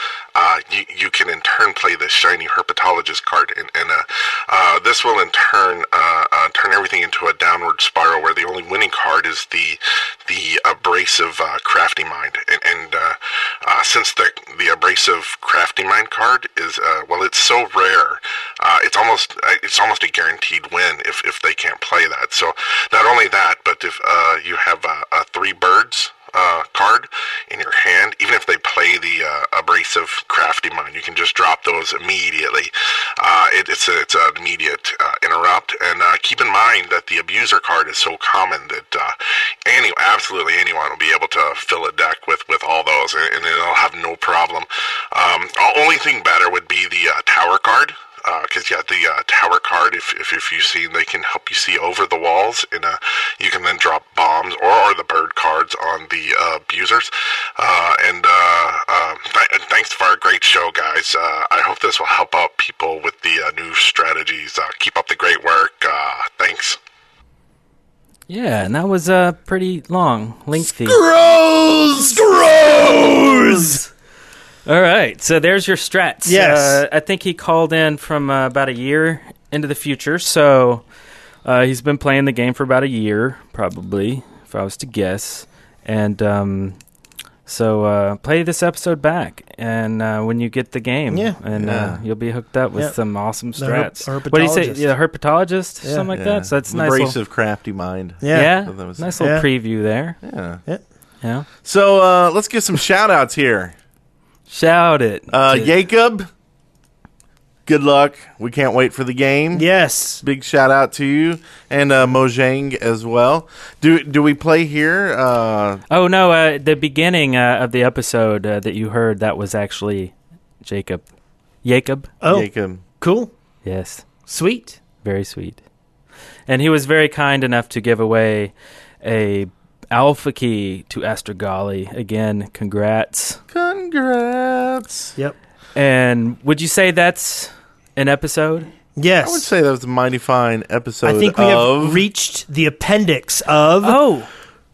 uh, you you can in turn play the shiny herpetologist card, and, and uh, uh, this will in turn uh, uh, turn everything into a downward spiral where the only winning card is the the abrasive uh, crafty mind, and, and uh, uh, since the the abrasive crafty mind card is uh, well, it's so rare, uh, it's almost uh, it's almost a guaranteed win if if they can't play that. So not only that, but if uh, you have uh, uh, three birds uh, card in your hand, even if they play the uh, abrasive crafty mine, you can just drop those immediately. Uh, it, it's a, it's an immediate uh, interrupt, and uh, keep in mind that the abuser card is so common that uh, any absolutely anyone will be able to fill a deck with with all those, and, and they'll have no problem. Um, o- only thing better would be the uh, tower card because yeah, the uh, tower card, if, if if you've seen, they can help you see over the walls, and uh, you can then drop bombs or, or the bird cards on the uh, abusers. Uh, and uh, um, th- thanks for a great show, guys. Uh, I hope this will help out people with the uh, new strategies. Uh, keep up the great work. Uh, thanks. Yeah, and that was uh, pretty long, lengthy. Gross! Gross! All right, so there's your strats. Yes. Uh, I think he called in from uh, about a year into the future, so uh, he's been playing the game for about a year, probably, if I was to guess. And um, so uh, play this episode back, and uh, when you get the game, Yeah. and Yeah. Uh, you'll be hooked up with Yeah. some awesome The herp- strats. what do you say? herpetologist. Yeah, herpetologist, or Yeah. something like Yeah. that. So that's a nice. little- abrasive crafty mind. Yeah, So that was- nice little Yeah. preview there. Yeah. Yeah. Yeah. So uh, let's get some shout outs here. Shout it. Uh, to- Jacob, good luck. We can't wait for the game. Yes. Big shout out to you and uh, Mojang as well. Do do we play here? Uh, Oh no! Uh, the beginning uh, of the episode uh, that you heard that was actually Jacob. Jacob. Oh. Jacob. Cool. Yes. Sweet. Very sweet. And he was very kind enough to give away a alpha key to Astrogali. Again, congrats. Congrats. Yep. And would you say that's an episode? Yes. I would say that was a mighty fine episode. I think we of- have reached the appendix of oh